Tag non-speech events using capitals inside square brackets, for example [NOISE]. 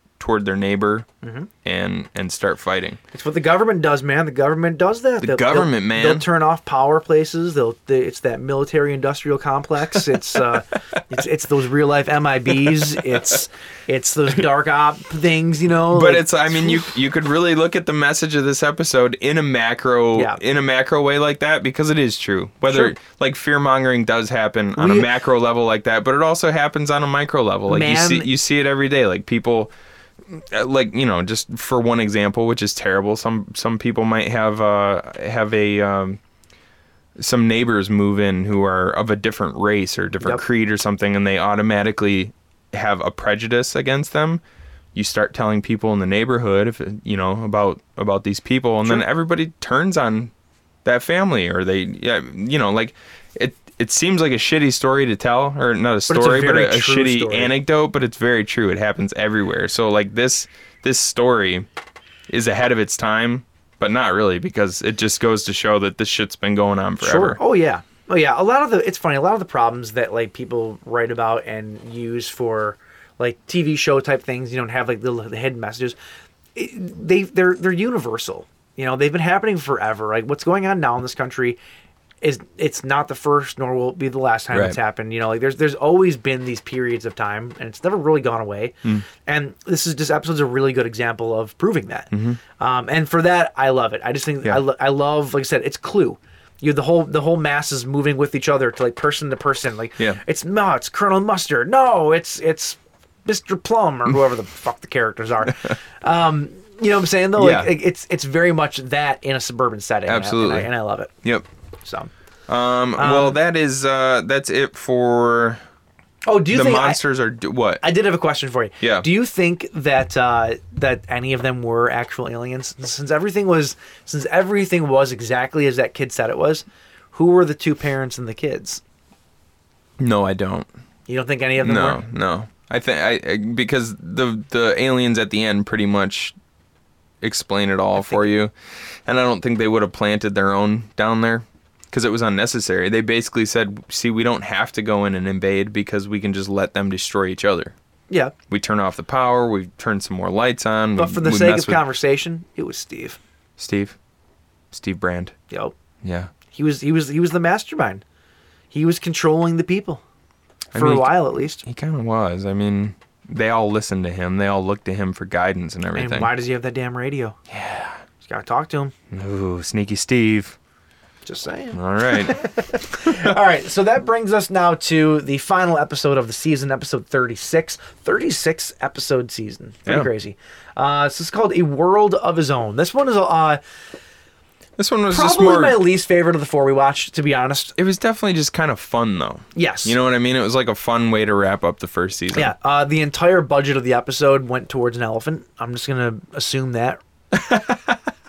toward their neighbor and and start fighting. It's what the government does, man. The government does that. The government, man. They'll turn off power places. They'll. They, it's that military-industrial [LAUGHS] complex. It's uh, it's it's those real-life MIBs. It's it's those dark op things, you know. But like- it's [LAUGHS] I mean you you could really look at the message of this episode in a macro Yeah. in a macro way like that because it is true. Whether Sure. like fear mongering does happen on We- a macro level like that, but it also happens on a micro level. Like Man- you see you see it every day. Like people uh, like you know just for one example, which is terrible. Some some people might have uh have a um some neighbors move in who are of a different race or different Yep. creed or something and they automatically have a prejudice against them you start telling people in the neighborhood if you know about about these people and then everybody turns on that family or they yeah you know like it it seems like a shitty story to tell or not a a story but a, very a true shitty story. anecdote but it's very true it happens everywhere so like this this story is ahead of its time but not really because it just goes to show that this shit's been going on forever Oh yeah. Oh yeah. A lot of the it's funny. A lot of the problems that like people write about and use for like TV show type things, you know, and have like little hidden messages. It, they they're they're universal. You know, they've been happening forever. Like what's going on now in this country is it's not the first nor will it be the last time Right. it's happened. You know, like there's there's always been these periods of time and it's never really gone away. Hmm. And this is just episode's a really good example of proving that. Mm-hmm. Um, and for that, I love it. I just think I, lo- I love, like I said, it's Clue. You the whole the whole mass is moving with each other to like person to person. Like Yeah. it's no, it's Colonel Mustard. No, it's it's Mr. Plum or whoever the fuck the characters are. [LAUGHS] Um, you know what I'm saying though? Yeah. Like, like it's it's very much that in a suburban setting. and I- and I- Absolutely. and I love it. yep So. um, well that is uh that's it for Oh, do you the think I- monsters are d- what I did have a question for you. Yeah. Do you think that uh, that any of them were actual aliens? Since everything was since everything was exactly as that kid said it was, who were the two parents and the kids? no i don't You don't think any of them No, were? no. I think I I- because the the aliens at the end pretty much explain it all for you, and I don't think they would have planted their own down there because it was unnecessary. They basically said, "See, we don't have to go in and invade because we can just let them destroy each other. Yeah. We turn off the power. We turn some more lights on. But we- for the we sake mess of with- conversation, it was Steve. Steve, Steve Brand. Yo. Yeah, He was he was he was the mastermind. He was controlling the people. For mean, a while at least. he kind of was. I mean, they all listened to him. They all looked to him for guidance and everything. And why does he have that damn radio? Yeah. Just gotta talk to him. Ooh, sneaky Steve. Just saying. [LAUGHS] All right. [LAUGHS] All right, so that brings us now to the final episode of the season, episode 36. 36 episode season. Pretty Yeah. crazy. Uh, so it's called A World of His Own. This one is, uh, This one was just Probably more. my least favorite of the four we watched, to be honest. it was definitely just kind of fun though. Yes. You know what I mean? It was like a fun way to wrap up the first season. Yeah, uh, the entire budget of the episode went towards an elephant. I'm just gonna assume that